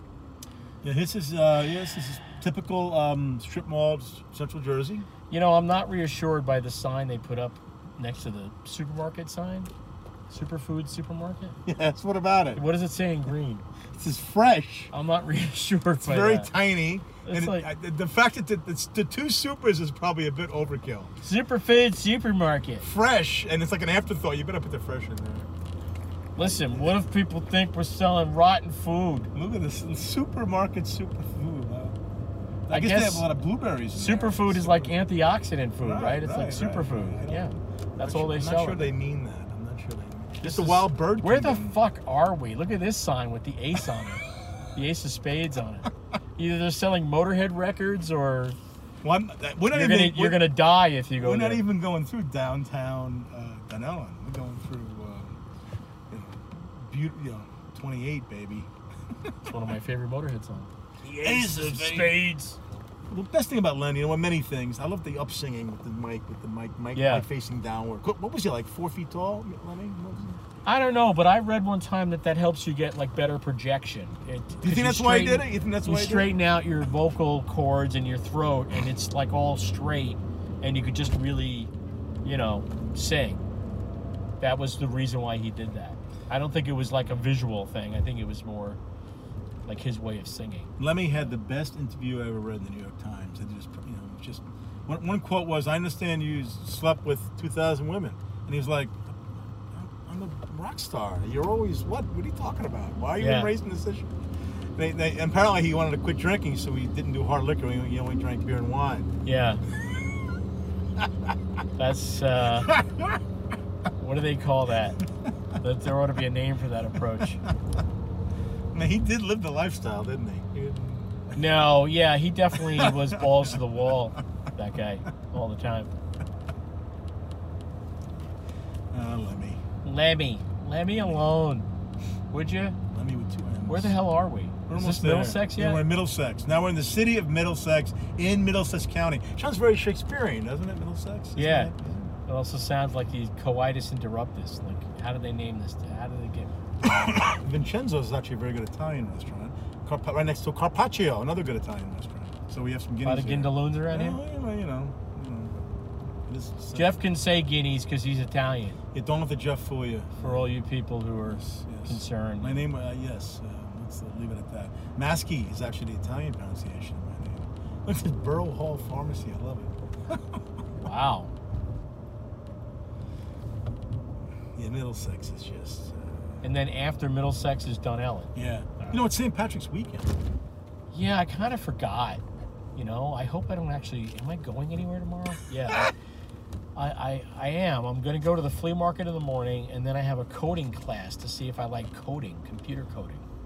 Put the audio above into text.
Yeah, this is uh, yeah, this is typical um, strip mall, Central Jersey. You know, I'm not reassured by the sign they put up next to the supermarket sign. Superfood supermarket? Yes. What about it? What does it say in green? This is fresh. I'm not really sure. It's very tiny. and It's it- like- I- the- the fact that the, it's- the two supers is probably a bit overkill. Superfood supermarket. Fresh, and it's like an afterthought. You better put the fresh in there. Listen, what if people think we're selling rotten food? Look at this this supermarket superfood. huh? I, I guess, they guess have a lot of blueberries. in there. Superfood is like antioxidant food, Right, right? It's like right, right, superfood. right. Yeah. That's all they I'm sell. not sure it. they mean that. I'm not sure they mean that. This It's a is- wild bird. Where the kingdom. fuck are we? Look at this sign with the ace on it. the ace of spades on it. Either they're selling Motorhead records or Well, I'm- that- we're not you're even. gonna, you're we're, gonna die if you go we're not there. even going through downtown uh, Dunellen. We're going through, uh, you know, beaut- you know, 28, baby. It's one of my favorite Motorhead songs. Ace of spades. The best thing about Len, you know, and many things. I love the up singing with the mic, with the mic, mic, Yeah. mic facing downward. What, what was he like? Four feet tall, Lenny? What was he? I don't know, but I read one time that that helps you get like better projection. It, Do you think that's why he did it? You think that's You why he did it? straighten out your vocal cords and your throat, and it's like all straight, and you could just really, you know, sing. That was the reason why he did that. I don't think it was like a visual thing. I think it was more like his way of singing. Lemmy had the best interview I ever read in the New York Times. And just, you know, just one, one quote was, "I understand you slept with two thousand women," and he was like, "I'm a rock star. You're always what? What are you talking about? Why are you Yeah. raising this issue?" They, they, and apparently, he wanted to quit drinking, so he didn't do hard liquor. He he only drank beer and wine. Yeah. That's uh, what do they call that? That there ought to be a name for that approach. I mean, he did live the lifestyle, didn't he? He didn't- No, yeah, he definitely was balls to the wall. That guy, all the time. Uh, Lemmy, Lemmy, Lemmy alone, would you? Lemmy with two M's. Where the hell are we? We're Is almost this there. Middlesex Yeah, yet? we're in Middlesex. Now we're in the city of Middlesex in Middlesex County. Sounds very Shakespearean, doesn't it? Middlesex. Isn't Yeah. it? It also sounds like the coitus interruptus. Like, how did they name this? How did they get? Vincenzo's is actually a very good Italian restaurant. Carpa- right next to Carpaccio, another good Italian restaurant. So we have some A guineas. lot of there. gindaloons around Yeah, Uh, here. well, you know, you know, you know. This- so- Jeff can say guineas because he's Italian. Yeah, don't let the Jeff fool you. For all you people who are Yes, yes. concerned, My name, uh, yes. Uh, let's uh, leave it at that. Maskey is actually the Italian pronunciation of my name. Look at Borough Hall Pharmacy. I love it. wow. Yeah, Middlesex is just. Uh, And then after Middlesex is Dunellen. Yeah. You know, it's St. Patrick's weekend. Yeah, I kind of forgot. You know, I hope I don't actually. Am I going anywhere tomorrow? Yeah. I, I, I am. I'm going to go to the flea market in the morning, and then I have a coding class to see if I like coding, computer coding.